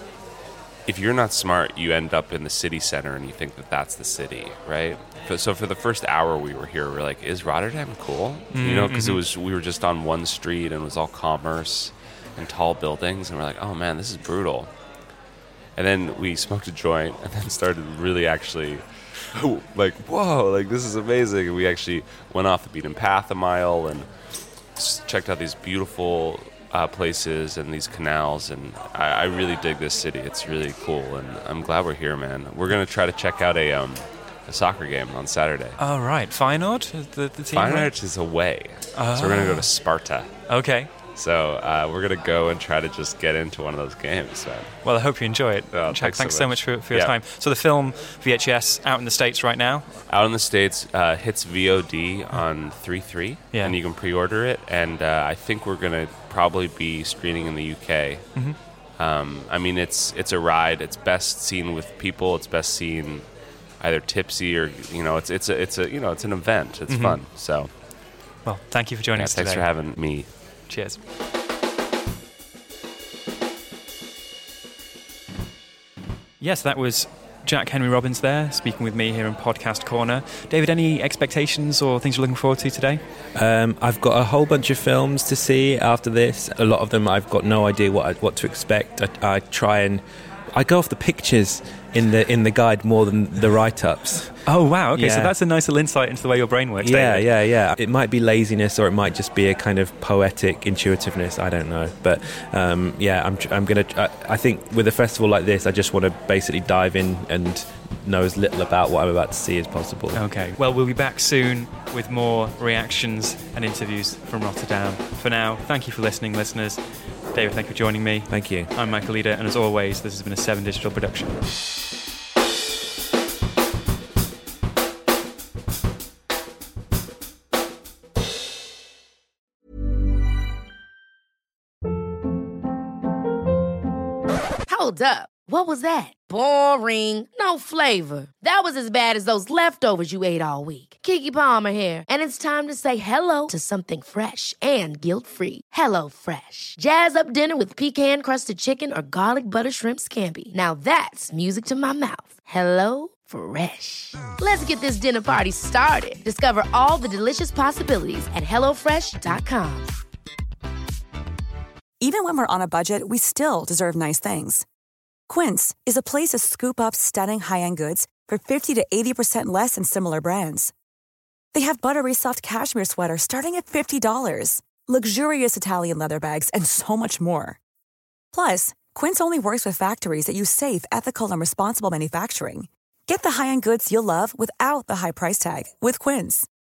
If you're not smart, you end up in the city center and you think that that's the city, right? So- for the first hour we were here, we are like, "Is Rotterdam cool?" You know, because it was we were just on one street and it was all commerce and tall buildings, and we're like, "Oh man, this is brutal." And then we smoked a joint, and then started really actually, like, whoa, like this is amazing. And we actually went off the beaten path a mile and checked out these beautiful uh, places and these canals. And I, I really dig this city. It's really cool, and I'm glad we're here, man. We're gonna try to check out a um, a soccer game on Saturday. Oh, right. Feyenoord, the, the team. right? Is away, so we're gonna go to Sparta. Okay. So uh, we're gonna go and try to just get into one of those games, man. Well, I hope you enjoy it. Oh, Jack, thanks so thanks so much. much for, for your Yeah. time. So the film VHYes out in the States right now. Out in the states, uh, hits VOD on three three, Yeah. and you can pre-order it. And uh, I think we're gonna probably be screening in the UK. Mm-hmm. Um, I mean, it's it's a ride. It's best seen with people. It's best seen either tipsy or you know, it's it's a it's a you know, it's an event. It's fun. So Well, thank you for joining yeah, us thanks today. for having me. Cheers. Yes, that was Jack Henry Robbins there, speaking with me here in Podcast Corner. David, any expectations or things you're looking forward to today? Um, I've got a whole bunch of films to see after this. A lot of them I've got no idea what I, what to expect. I, I try and I go off the pictures in the in the guide more than the write ups. Oh, wow. Okay, so that's a nice little insight into the way your brain works. Yeah, David. yeah, yeah. It might be laziness or it might just be a kind of poetic intuitiveness. I don't know, but um, yeah, I'm I'm gonna. I, I think with a festival like this, I just want to basically dive in and know as little about what I'm about to see as possible. Okay. Well, we'll be back soon with more reactions and interviews from Rotterdam. For now, thank you for listening, listeners. David, thank you for joining me. Thank you. I'm Michael Leader, and as always, this has been a Seven Digital production. Hold up. What was that? Boring. No flavor. That was as bad as those leftovers you ate all week. Keke Palmer here, and it's time to say hello to something fresh and guilt-free. Hello Fresh. Jazz up dinner with pecan-crusted chicken or garlic butter shrimp scampi. Now that's music to my mouth. Hello Fresh. Let's get this dinner party started. Discover all the delicious possibilities at hellofresh.com. Even when we're on a budget, we still deserve nice things. Quince is a place to scoop up stunning high-end goods for 50 to 80% less than similar brands. They have buttery soft cashmere sweaters starting at $50, luxurious Italian leather bags, and so much more. Plus, Quince only works with factories that use safe, ethical, and responsible manufacturing. Get the high-end goods you'll love without the high price tag with Quince.